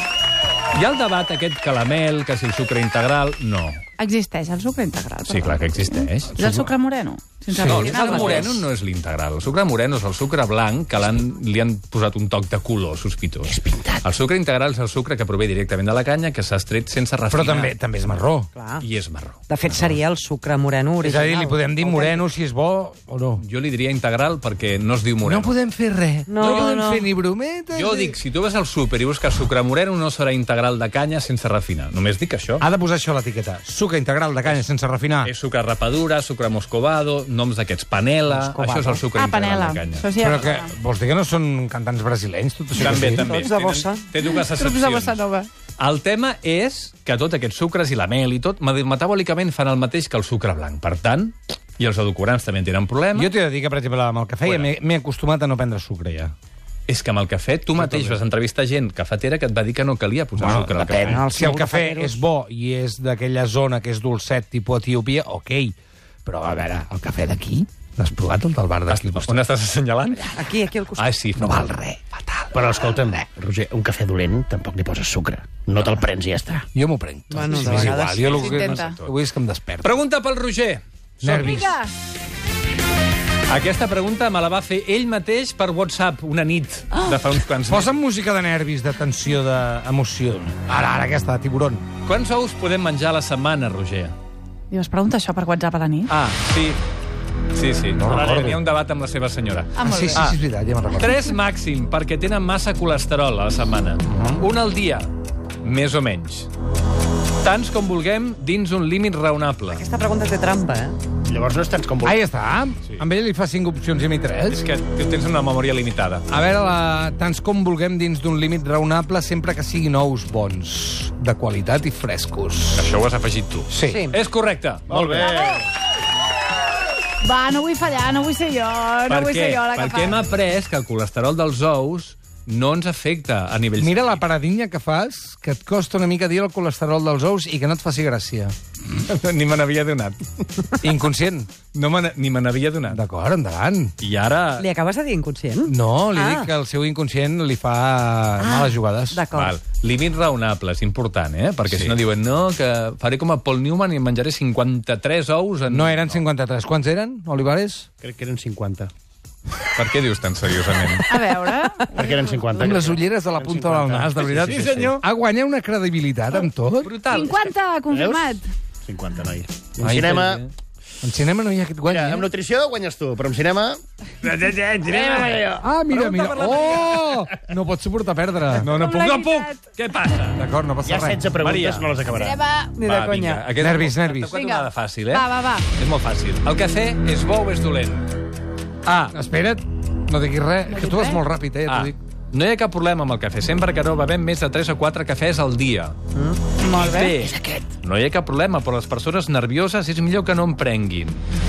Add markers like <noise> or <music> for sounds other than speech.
Hi ha el debat aquest que la mel, que si el sucre integral... No. Existeix el sucre integral. Sí, clar que existeix. És el sucre moreno? Sense No, el refinar sucre el moreno no és l'integral. El sucre moreno és el sucre blanc que l'han- li han posat un toc de color sospitós. És pintat. El sucre integral és el sucre que prové directament de la canya, que s'ha estret sense refinar. Però també també és marró. Clar. I és marró. De fet, seria el sucre moreno És a original. dir, li podem dir moreno si és bo o no. Jo li diria integral perquè no es diu moreno. podem fer res. No, no. ni brometes. Jo ni- dic, si tu vas al súper i busques sucre moreno, no serà integral de canya sense refinar. Només dic això. Ah. Ha de posar això a l'etiqueta. Suca integral de canya sense refinar. És sucre rapadura, sucre moscovado, noms d'aquests, panela... Moscovado. Això és el sucre Ah, integral panela. de canya. Això sí, eh? Però que, vols dir que no són cantants brasilenys? Tot això que També, sí? també. Tots de Tenen- bossa. Té dues Trucs de bossa excepcions. nova. El tema és que tots aquests sucres i la mel i tot mede- metabòlicament fan el mateix que el sucre blanc. Per tant, i els edulcorants també en tenen problema. Jo t'he de dir que, per exemple, amb el cafè ja Bueno. m'he m'he acostumat a no prendre sucre, ja. És que amb el cafè tu mateix vas entrevistar gent cafetera que et va dir que no calia posar Ah, sucre al depèn. cafè. cafè. Si el cafè Els és bo i és d'aquella zona que és dolcet, tipus Etiòpia, ok. Però, a veure, el cafè d'aquí, l'has provat, el del bar d'aquí? al costat? On estàs assenyalant? Aquí, aquí al costat. Ah, sí. No val res, fatal. Però escolta'm, Roger, un cafè dolent tampoc n'hi poses sucre. No te'l prens i ja està. Jo m'ho prenc. tot. Bueno, de M'és vegades igual, jo el que, s'intenta. el que vull és que em desperti. Pregunta pel Roger. Nervis. Vinga! Aquesta pregunta me la va fer ell mateix per WhatsApp una nit de fa uns quants mesos. Posa'm música de nervis, de tensió, d'emoció. Ara, ara, aquesta, tiburon. Quants ous podem menjar a la setmana, Roger? Diu, es pregunta això per WhatsApp a la nit? Ah, sí. Sí, sí. No recordo. Tenia un debat amb la seva senyora. Ah, molt sí, bé. sí, sí, és veritat, ja me'n recordo. 3 màxim, perquè tenen massa colesterol a la setmana. Mhm. Un al dia, més o menys. Tants com vulguem, dins un límit raonable. Aquesta pregunta té trampa, eh? Llavors no és tant com Ah, vulguis. ja està. Sí. Amb ell li fa cinc opcions i a mi És tres. que tu tens una memòria limitada. A veure, la... tants com vulguem dins d'un límit raonable, sempre que siguin ous bons, de qualitat i frescos. Això ho has afegit tu. Sí. Sí. És correcte. Molt bé. Va, no vull fallar, no vull ser jo, no vull ser jo la que Perquè hem fa. après que el colesterol dels ous no ens afecta a nivell... Mira la paradinya que fas, que et costa una mica dir el colesterol dels ous i que no et faci gràcia. <laughs> Ni me n'havia donat. Inconscient. No me, ni me n'havia donat. D'acord, endavant. I ara... Li acabes de dir inconscient? No, li ah. Ah. dic que el seu inconscient li fa males jugades. D'acord. Límits raonables, important, eh? Perquè sí. si no diuen, no, que faré com a Paul Newman i em menjaré 53 ous en... No eren 53. Quants eren, Olivares? Crec que eren 50. Per què dius tan seriosament? A veure... Perquè eren 50. Amb les crec. ulleres de la Eren punta del 50. nas, de veritat. Sí, sí, sí, sí. Ha guanyat una credibilitat amb tot. Brutal. 50, confirmat. 50, noi. En Ai, cinema... que bé. En cinema no hi ha aquest guany. Mira, amb eh? nutrició guanyes tu, però amb cinema... Eh, Ah, mira, mira. Oh! No pots suportar perdre. No, no Com puc, la no puc! veritat. Què passa? D'acord, no passa Hi ha res. 16 preguntes, Maria. no les acabarà. Va, Ni de conya. Vinga, aquest Nervis, és molt- nervis. Una Vinga. tonada fàcil, eh? va, va, va. És molt fàcil. El cafè és bo o és dolent? A. Ah, Espera't, no diguis res, que tu vas molt ràpid, eh, ja A. t'ho dic. Ah. No hi ha cap problema amb el cafè, sempre que no bevem més de 3 o 4 cafès al dia. Molt bé. B. No hi ha cap problema, però les persones nervioses és millor que no en prenguin.